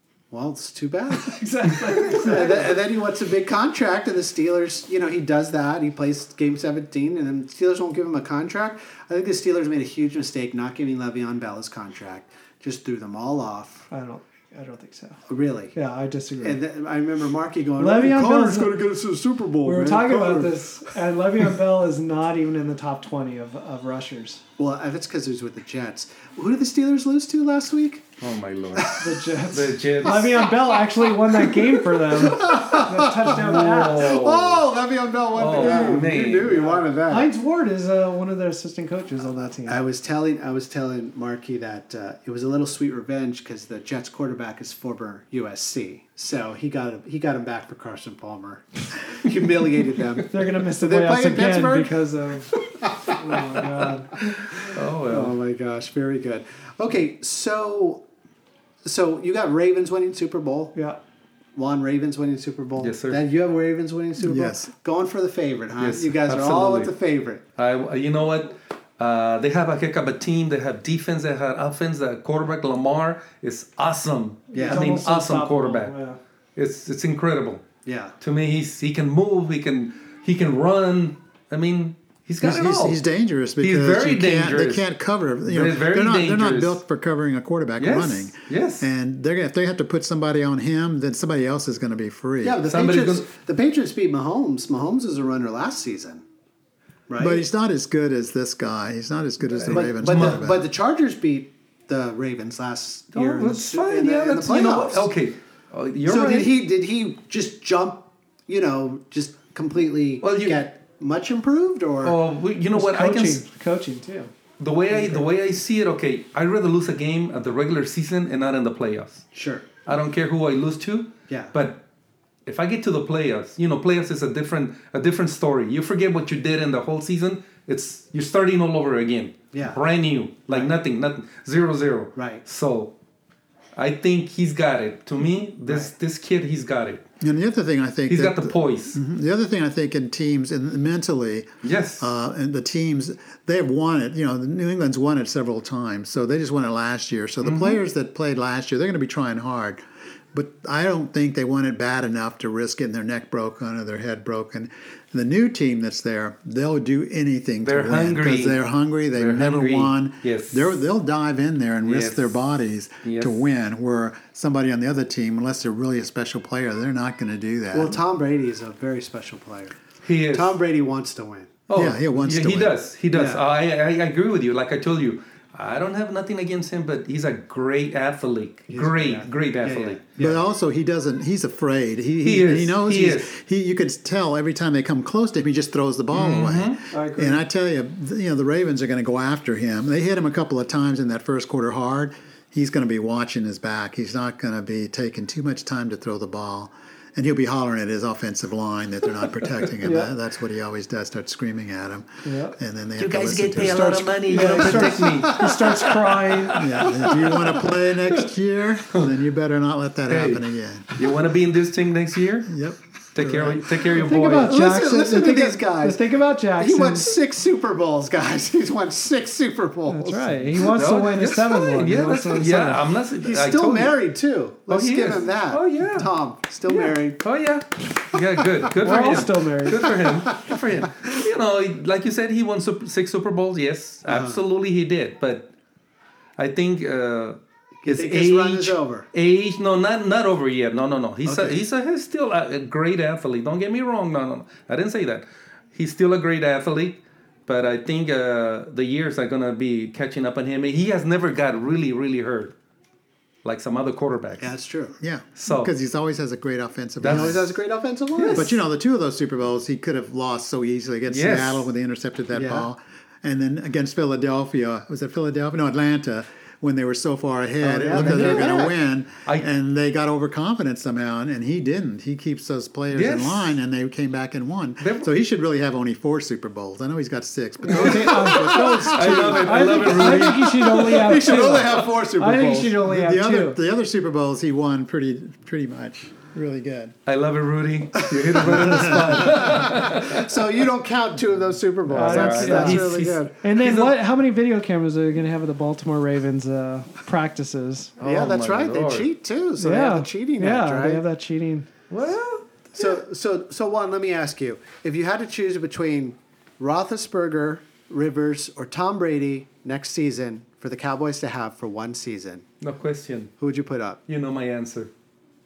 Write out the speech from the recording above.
Well, it's too bad. Exactly. and, then, and then he wants a big contract, and the Steelers, you know, he does that. He plays game 17, and then the Steelers won't give him a contract. I think the Steelers made a huge mistake not giving Le'Veon Bell his contract. Just threw them all off. I don't. I don't think so. Really. Yeah, I disagree. And then I remember Marky going, Le'Veon Le'Veon Connor's Bell's- going to get us to the Super Bowl. we were man. talking Connor." about this, and Le'Veon Bell is not even in the top 20 of, of rushers. Well, that's because he was with the Jets. Who did the Steelers lose to last week? oh my lord, The Jets. the Jets. Le'Veon Bell actually won that game for them. The touchdown pass. Oh, Le'Veon Bell won Oh, the game. man. You knew you wanted that. Heinz Ward is uh, one of the assistant coaches on that team. I was telling I was telling Marky that uh, it was a little sweet revenge because the Jets quarterback is former USC, so he got he got him back for Carson Palmer, humiliated them. They're gonna miss the They playoffs play in again Pittsburgh? because of. oh my god! oh well. Oh my gosh, very good. Okay, so so you got Ravens winning Super Bowl. Yeah, Juan Ravens winning Super Bowl. Yes, sir. Then you have Ravens winning Super Bowl. Yes. Going for the favorite, huh? Yes, you guys are all with absolutely. the favorite. I, you know what? Uh, they have a heck of a team. They have defense. They have offense. The quarterback Lamar is awesome. Yeah. I mean, Almost awesome unstoppable, quarterback. yeah. It's it's incredible. Yeah. To me, he's he can move. He can he can run. I mean, he's got He's, it he's, all. he's dangerous because very you can't, dangerous. they can't cover. You know, They're very they're not they're not dangerous. built for covering a quarterback Yes, running. yes. and they're gonna, if they have to put somebody on him, then somebody else is going to be free. Yeah, but the Somebody's Patriots. gonna- The Patriots beat Mahomes. Mahomes was a runner last season, right? but he's not as good as this guy. He's not as good as the But- Ravens. But, the, quarterback. but the Chargers beat the Ravens last Oh, year. in the that's Su- fine. in the- yeah, in the that's you know what? playoffs. Okay, Oh, you're So right. did he? Did he just jump? You know, just completely Well, you- get much improved, or Oh, we- you know what? I coaching, can s- coaching too. the way I the way I see it. Okay, I'd rather lose a game at the regular season and not in the playoffs. sure? I don't care who I lose to. Yeah. But if I get to the playoffs, you know, playoffs is a different a different story. You forget what you did in the whole season. It's you're starting all over again. Yeah. Brand new, like nothing, nothing, zero zero. Right. So, I think he's got it. To me, this this kid, he's got it. and the other thing I think He's that got the poise. The Mm-hmm. other thing I think in teams and mentally, Yes. uh, and the teams they've won it. You know, New England's won Mm-hmm. it several times, so they just won it last year. So the players that played last year, they're going to be trying hard. But I don't think they want it bad enough to risk getting their neck broken or their head broken. The new team that's there, they'll do anything They're to win hungry. because they're hungry. They've They're never hungry. won. Yes. They're, they'll dive in there and risk Yes. their bodies Yes. to win. Where somebody on the other team, unless they're really a special player, they're not going to do that. Well, Tom Brady is a very special player. He is. Tom Brady wants to win. Oh, Yeah, he wants to he win. does. He does. Yeah. I, I I agree with you. Like I told you, I don't have nothing against him, but he's a great athlete. great, great athlete. But also, he doesn't. He's afraid. He he, He is. he knows He he's, is. he. You can tell every time they come close to him, he just throws the ball Mm-hmm. away. I agree. and I tell you, th- you know, the Ravens are going to go after him. They hit him a couple of times in that first quarter hard. He's going to be watching his back. He's not going to be taking too much time to throw the ball. And he'll be hollering at his offensive line that they're not protecting him. That- That's what he always does. Start screaming at him, and then they have to listen to him. lot of money. You don't protect me. He starts crying. Yeah, if you want to play next year, then you better not let that happen again. You want to be in this thing next year? Yep. Take care. Of, take care of your Think boy. about Jackson. listen to think these of- guys. Let's think about He Jackson. won six Super Bowls, guys. He's won six Super Bowls. That's right. He wants to win a that's seven fine. one. Yeah, that's fine. yeah. I'm not. He's I still told you. Oh, married too. Let's he give is. him that. Oh, yeah. Tom still Yeah. married. Oh yeah. Yeah. Good. Good for We're all him. still married. Good for him. Good for him. You know, like you said, he won sup- six Super Bowls. Yes, absolutely, he did. But I think uh, his think age his run is over? Age? No, not not over yet. No, no, no. He's a, he's, a, he's still a, a great athlete. Don't get me wrong. No, no, no. I didn't say that. He's still a great athlete. But I think uh, the years are gonna be catching up on him. He has never got really, really hurt, like some other quarterbacks. That's true. Yeah. So- because he's always has a great offensive That's- line. He always has a great offensive line. But you know, the two of those Super Bowls he could have lost so easily against Yes. Seattle when they intercepted that Yeah. ball, and then against Philadelphia was it Philadelphia? No, Atlanta when they were so far ahead, Oh, it yeah, looked like they they were did. going to win, I- and they got overconfident somehow, and, and he didn't. He keeps those players Yes. in line, and they came back and won. They- so he should really have only four Super Bowls. I know he's got six, but those, but those I love it. I, love it, um, I Rudy. think he should only he have should two. only have four Super Bowls. I think he should only have the other two. the other Super Bowls he won pretty pretty much really good. I love it, Rudy. You hit it right on the spot. so you don't count two of those Super Bowls. Uh, that's yeah. that's He's- really he's- good. And then He's a- what? How many video cameras are they going to have at the Baltimore Ravens uh, practices? yeah, Oh that's my right. Lord. They cheat too. So yeah, they have the cheating Yeah, act, right? they have that cheating. Well, So so so Juan, let me ask you: If you had to choose between Roethlisberger, Rivers, or Tom Brady next season for the Cowboys to have for one season, no question. who would you put up? You know my answer.